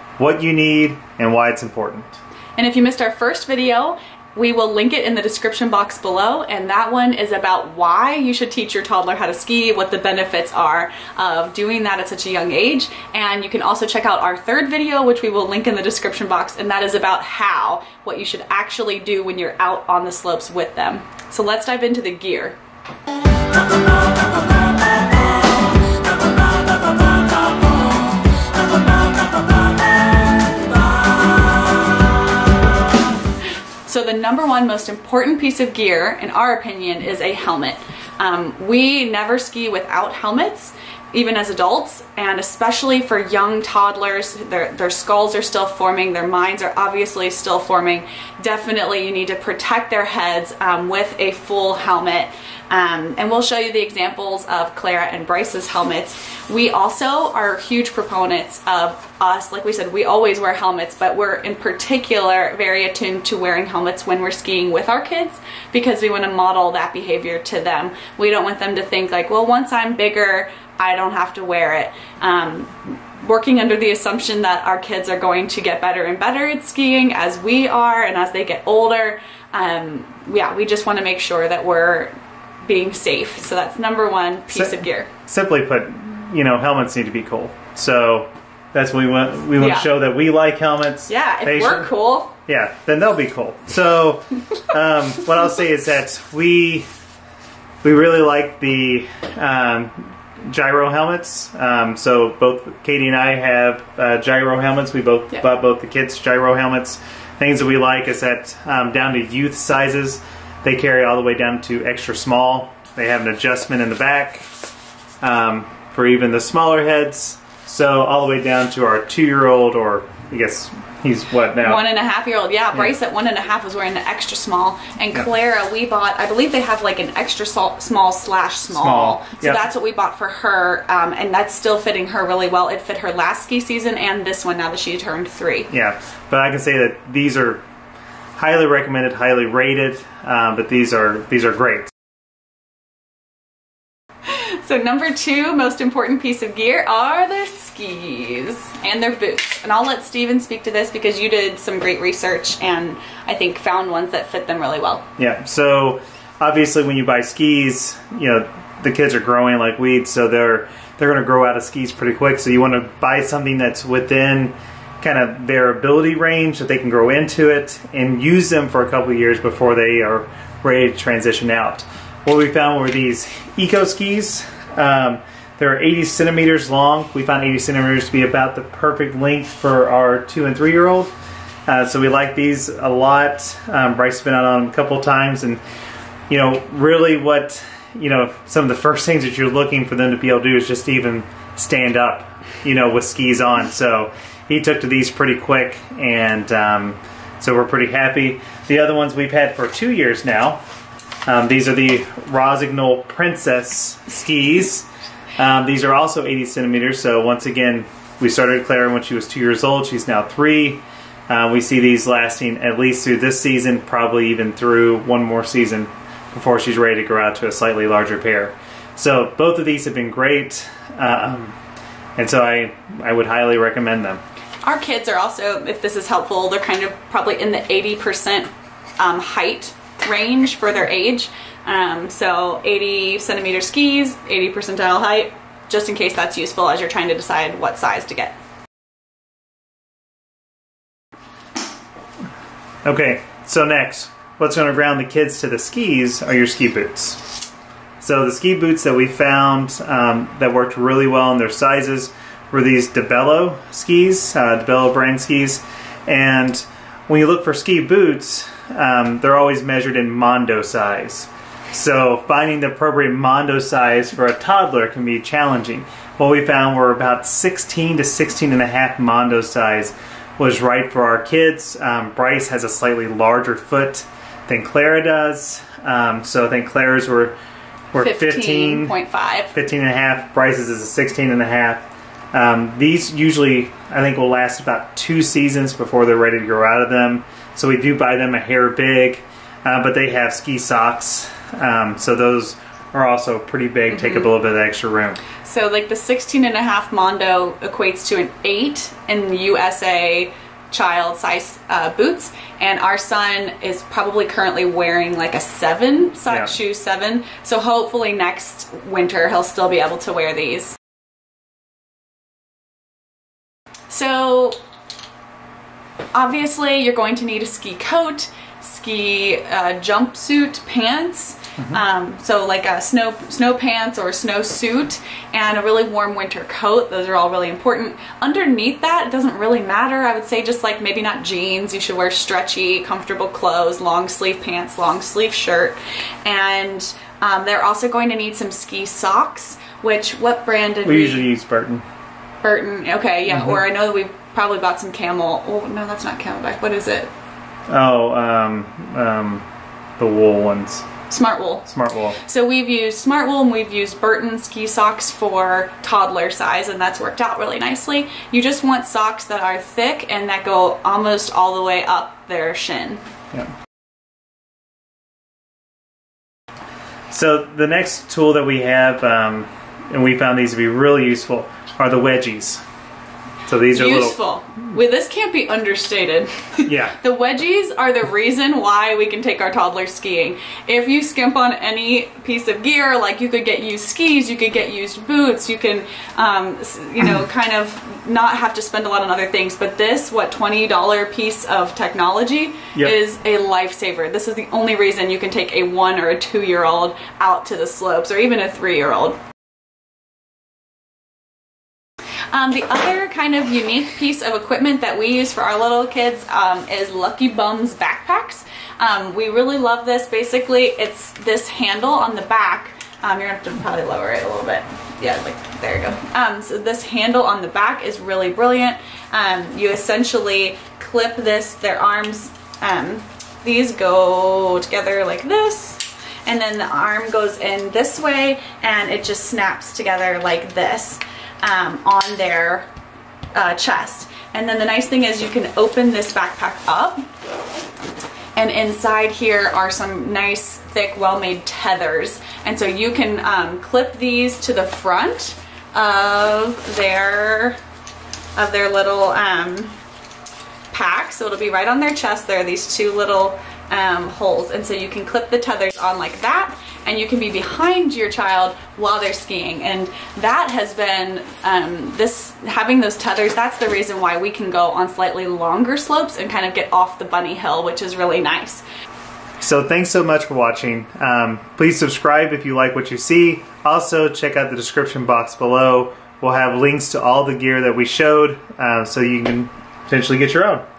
what you need and why it's important. And if you missed our first video, we will link it in the description box below and that one is about why you should teach your toddler how to ski, what the benefits are of doing that at such a young age. And you can also check out our third video, which we will link in the description box, and that is about how, what you should actually do when you're out on the slopes with them. So let's dive into the gear. the number one most important piece of gear, in our opinion, is a helmet. Um, we never ski without helmets, even as adults, and especially for young toddlers, their, their skulls are still forming, their minds are obviously still forming. Definitely you need to protect their heads um, with a full helmet. Um, and we'll show you the examples of Clara and Bryce's helmets. We also are huge proponents of us, like we said, we always wear helmets, but we're in particular very attuned to wearing helmets when we're skiing with our kids because we want to model that behavior to them. We don't want them to think like, well, once I'm bigger, I don't have to wear it. Um, working under the assumption that our kids are going to get better and better at skiing as we are and as they get older. Um, yeah, we just want to make sure that we're being safe. So that's number one piece of gear. Simply put, you know, helmets need to be cool. So that's what we want. We want Yeah. to show that we like helmets. Yeah, if They we're should- cool, Yeah, then they'll be cool. So, um, what I'll say is that we we really like the um, Giro helmets. Um, so both Katie and I have uh, Giro helmets. We both Yeah. bought both the kids Giro helmets. Things that we like is that um, down to youth sizes, they carry all the way down to extra small. They have an adjustment in the back um, for even the smaller heads. So all the way down to our two-year-old, or I guess he's what now? one and a half year old. Yeah, Bryce at one and a half was wearing an extra small, and Yeah. Clara we bought. I believe they have like an extra sal- small slash small. Small, So yeah. that's what we bought for her, um, and that's still fitting her really well. It fit her last ski season and this one now that she turned three. Yeah, but I can say that these are highly recommended, highly rated. Um, but these are these are great. So number two most important piece of gear are the skis and their boots. And I'll let Steven speak to this because you did some great research and I think found ones that fit them really well. Yeah. So obviously, when you buy skis, you know the kids are growing like weeds, so they're they're going to grow out of skis pretty quick. So you want to buy something that's within kind of their ability range that they can grow into it and use them for a couple years before they are ready to transition out. What we found were these eco skis. Um, they're 80 centimeters long. We found 80 centimeters to be about the perfect length for our two and three year old. Uh, so we like these a lot. Um, Bryce has been out on them a couple times, and you know, really, what you know, some of the first things that you're looking for them to be able to do is just even stand up, you know, with skis on. So he took to these pretty quick, and um, so we're pretty happy. The other ones we've had for two years now. Um, these are the Rossignol Princess skis. Um, these are also 80 centimeters. So once again, we started Clara when she was two years old. She's now three. Uh, we see these lasting at least through this season, probably even through one more season before she's ready to grow out to a slightly larger pair. So both of these have been great, um, and so I I would highly recommend them. Our kids are also, if this is helpful, they're kind of probably in the 80% um, height range for their age. Um, so 80 centimeter skis, 80 percentile height, just in case that's useful as you're trying to decide what size to get. Okay, so next, what's going to ground the kids to the skis are your ski boots. So the ski boots that we found um, that worked really well in their sizes were these Dalbello skis, uh, Dalbello brand skis, and when you look for ski boots, um, they're always measured in Mondo size. So finding the appropriate Mondo size for a toddler can be challenging. What we found were about 16 to 16 and a half Mondo size was right for our kids. Um, Bryce has a slightly larger foot than Clara does. Um, so I think Clara's were, were 15, 15.5. 15 and a half. Bryce's is a 16 and a half. Um, these usually, I think, will last about two seasons before they're ready to grow out of them. So we do buy them a hair big, uh, but they have ski socks. Um, so those are also pretty big, take up a little bit of extra room. So like the 16 and a half Mondo equates to an 8 in the USA child size uh, boots and our son is probably currently wearing like a 7 size Yeah. shoe 7 so hopefully next winter he'll still be able to wear these. So obviously you're going to need a ski coat, ski uh, jumpsuit pants, um, so like a snow snow pants or a snow suit, and a really warm winter coat. Those are all really important. Underneath that, it doesn't really matter. I would say just like maybe not jeans. You should wear stretchy, comfortable clothes, long sleeve pants, long sleeve shirt, and um, they're also going to need some ski socks. Which what brand did We usually use Burton. Burton. Okay, yeah. Mm-hmm. Or I know that we probably bought some Camel. Oh no, that's not CamelBak. What is it? Oh, um, um, the wool ones. Smart Wool. Smart wool. So we've used Smart Wool and we've used Burton ski socks for toddler size, and that's worked out really nicely. You just want socks that are thick and that go almost all the way up their shin. Yeah. So the next tool that we have, um, and we found these to be really useful, are the wedgies. So these are Useful. Well, this can't be understated. yeah, The wedgies are the reason why we can take our toddlers skiing. If you skimp on any piece of gear, like you could get used skis, you could get used boots, you can, um, you know, kind of not have to spend a lot on other things. But this, what, $20 piece of technology Yep. is a lifesaver. This is the only reason you can take a one or a two year old out to the slopes, or even a three year old. Um, the other kind of unique piece of equipment that we use for our little kids um, is Lucky Bums backpacks. Um, we really love this. Basically, it's this handle on the back. Um, you're gonna have to probably lower it a little bit. Yeah, like there you go. Um, so this handle on the back is really brilliant. Um, you essentially clip this. Their arms. Um, these go together like this and then the arm goes in this way and it just snaps together like this um, on their uh, chest. And then the nice thing is you can open this backpack up. And inside here are some nice thick well-made tethers. And so you can um, clip these to the front of their of their little um, pack. So it'll be right on their chest. There are these two little um, holes and so you can clip the tethers on like that and you can be behind your child while they're skiing and that has been um, this having those tethers that's the reason why we can go on slightly longer slopes and kind of get off the bunny hill which is really nice So thanks so much for watching. Um, please subscribe if you like what you see. Also check out the description box below. We'll have links to all the gear that we showed uh, so you can potentially get your own.